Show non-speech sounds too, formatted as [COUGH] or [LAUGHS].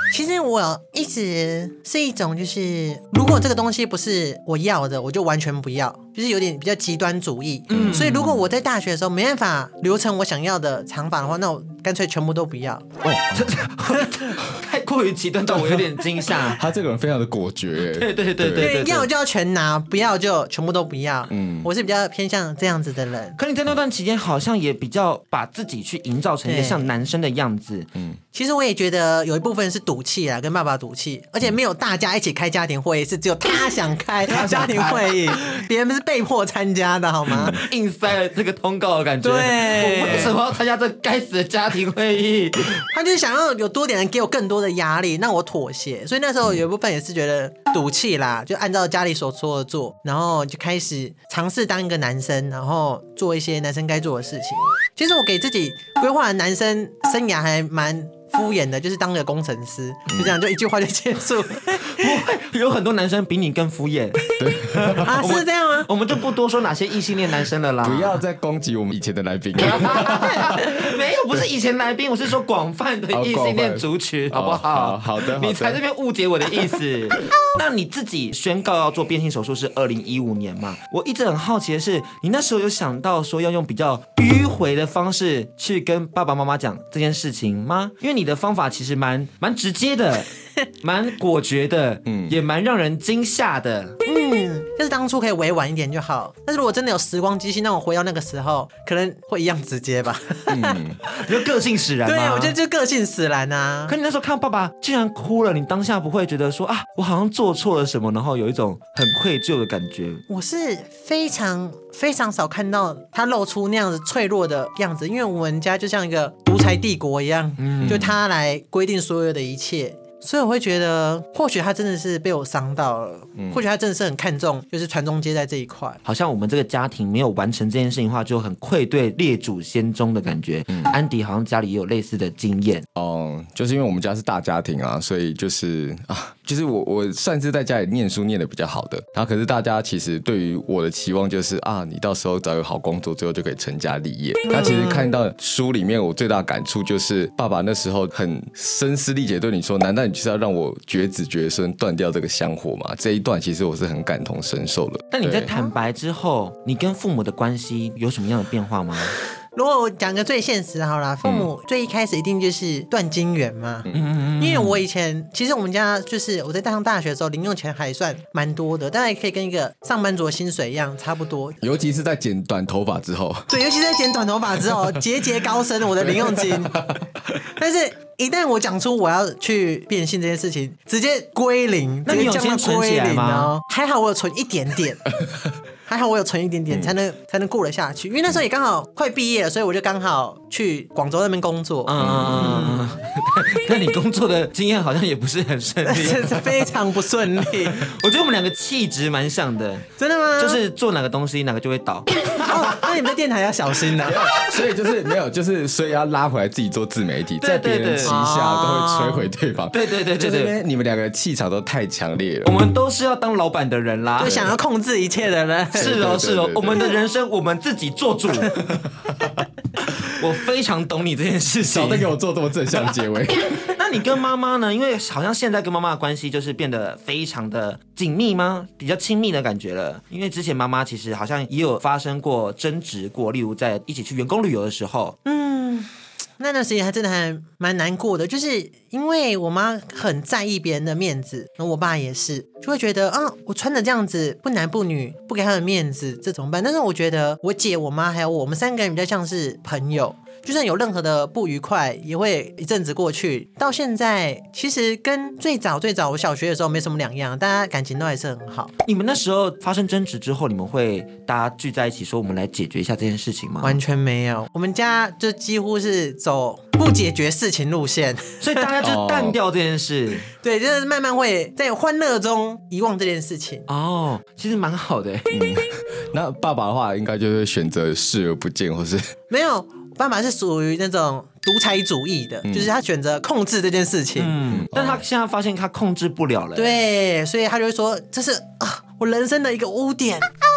其实我一直是一种，就是如果这个东西不是我要的，我就完全不要，就是有点比较极端主义。嗯，所以如果我在大学的时候没办法留成我想要的长发的话，那我干脆全部都不要。太过于极端到我有点惊吓。他这个人非常的果决，对对对对对，要就要全拿，不要就全部都不要。嗯嗯，我是比较偏向这样子的人。可你在那段期间好像也比较把自己去营造成一个对像男生的样子，其实我也觉得有一部分是赌气啊，跟爸爸赌气，而且没有大家一起开家庭会议，是只有他想开家庭会议，别人是被迫参加的好 [LAUGHS] 吗？ [LAUGHS] 硬塞了这个通告的感觉。对我为什么要参加这该死的家庭会议？他就是想要有多点人给我更多的压力，让我妥协。所以那时候有一部分也是觉得赌气啦，就按照家里所说的做，然后就开始尝试当一个男生，然后做一些男生该做的事情。其实我给自己规划的男生生涯还蛮敷衍的，就是当个工程师，就这样就一句话就结束有很多男生比你更敷衍，啊，是这样吗？我们就不多说哪些异性恋男生了啦。不要再攻击我们以前的来宾。 [LAUGHS] 没有，不是以前来宾，我是说广泛的异性恋族群，哦好不好？好好的好的你才这边误解我的意思。那你自己宣告要做变性手术是二零一五年嘛？我一直很好奇的是，你那时候有想到说要用比较迂回的方式去跟爸爸妈妈讲这件事情吗？因为你的方法其实蛮蛮直接的，蛮果决的，嗯，也蛮让人惊吓的。嗯，就是当初可以委婉一点就好。但是如果真的有时光机器，让我回到那个时候，可能会一样直接吧。你就个性使然 [LAUGHS] 对吗？啊，我觉得就个性使然啊。可你那时候看到爸爸竟然哭了，你当下不会觉得说啊，我好像做错了什么，然后有一种很愧疚的感觉？我是非常非常少看到他露出那样子脆弱的样子，因为我们家就像一个独裁帝国一样，就他来规定所有的一切。所以我会觉得，或许他真的是被我伤到了，或许他真的是很看重就是传宗接代这一块。好像我们这个家庭没有完成这件事情的话，就很愧对列祖先宗的感觉。安迪好像家里也有类似的经验，哦、就是因为我们家是大家庭啊，所以就是啊，就是我我算是在家里念书念的比较好的，然后可是大家其实对于我的期望就是啊，你到时候找一个好工作，最后就可以成家立业。嗯那其实看到书里面，我最大感触就是爸爸那时候很声嘶力竭对你说，难道你就是要让我绝子绝孙，断掉这个香火吗？这一段其实我是很感同身受的。但你在对坦白之后，你跟父母的关系有什么样的变化吗？如果我讲个最现实的好啦，父母最一开始一定就是断金源嘛。因为我以前其实我们家就是我在上大学的时候，零用钱还算蛮多的，大概可以跟一个上班族的薪水一样差不多。尤其是在剪短头发之后，对，尤其是在剪短头发之 [LAUGHS] 后，节节高升我的零用金。但是，一旦我讲出我要去变性这件事情，直接归零，那直你接有降先到存起归来零吗哦。还好我有存一点 [LAUGHS] 点，还好我有存一点点，才能、才能过得下去。因为那时候也刚好快毕业了，所以我就刚好去广州那边工作。嗯嗯嗯， [LAUGHS] 但你工作的经验好像也不是很顺利。 [LAUGHS] [LAUGHS] 真是非常不顺利，我觉得我们两个气质蛮像的，真的吗？就是做哪个东西哪个就会倒。哦，那你们在电台要小心 [LAUGHS] 啊呐、 [LAUGHS] 所以就是没有，就是所以要拉回来自己做自媒体，对在别对人对旗下都哦会摧毁对方。对对对对就是因对，为你们两个气场都太强烈我了。们都是要当老板的人啦，就想要控制一切的人。 [LAUGHS] 是哦，对对对是哦对，对我们的人生我们自己做 [LAUGHS] 主。我非常懂你这件事情少。在给我做这么正向的结 [LAUGHS] 尾，那你跟妈妈呢？因为好像现在跟妈妈的关系就是变得非常的紧密吗？比较亲密的感觉了。因为之前妈妈其实好像也有发生过争执过，例如在一起去员工旅游的时候，那段时间还真的还蛮难过的，就是因为我妈很在意别人的面子，然后我爸也是，就会觉得啊，我穿的这样子不男不女，不给他们面子，这怎么办？但是我觉得我姐、我妈还有我我们三个人比较像是朋友。就算有任何的不愉快，也会一阵子过去。到现在，其实跟最早最早我小学的时候没什么两样，大家感情都还是很好，你们那时候发生争执之后，你们会大家聚在一起说我们来解决一下这件事情吗？完全没有。我们家就几乎是走不解决事情路线，所以大家就哦淡掉这件事对，就是慢慢会在欢乐中遗忘这件事情。哦，其实蛮好的欸。那爸爸的话，应该就是选择视而不见，或是 [LAUGHS] 没有，我爸爸是属于那种独裁主义的，就是他选择控制这件事情。嗯，但哦他现在发现他控制不了了。，对，所以他就会说这是啊我人生的一个污点。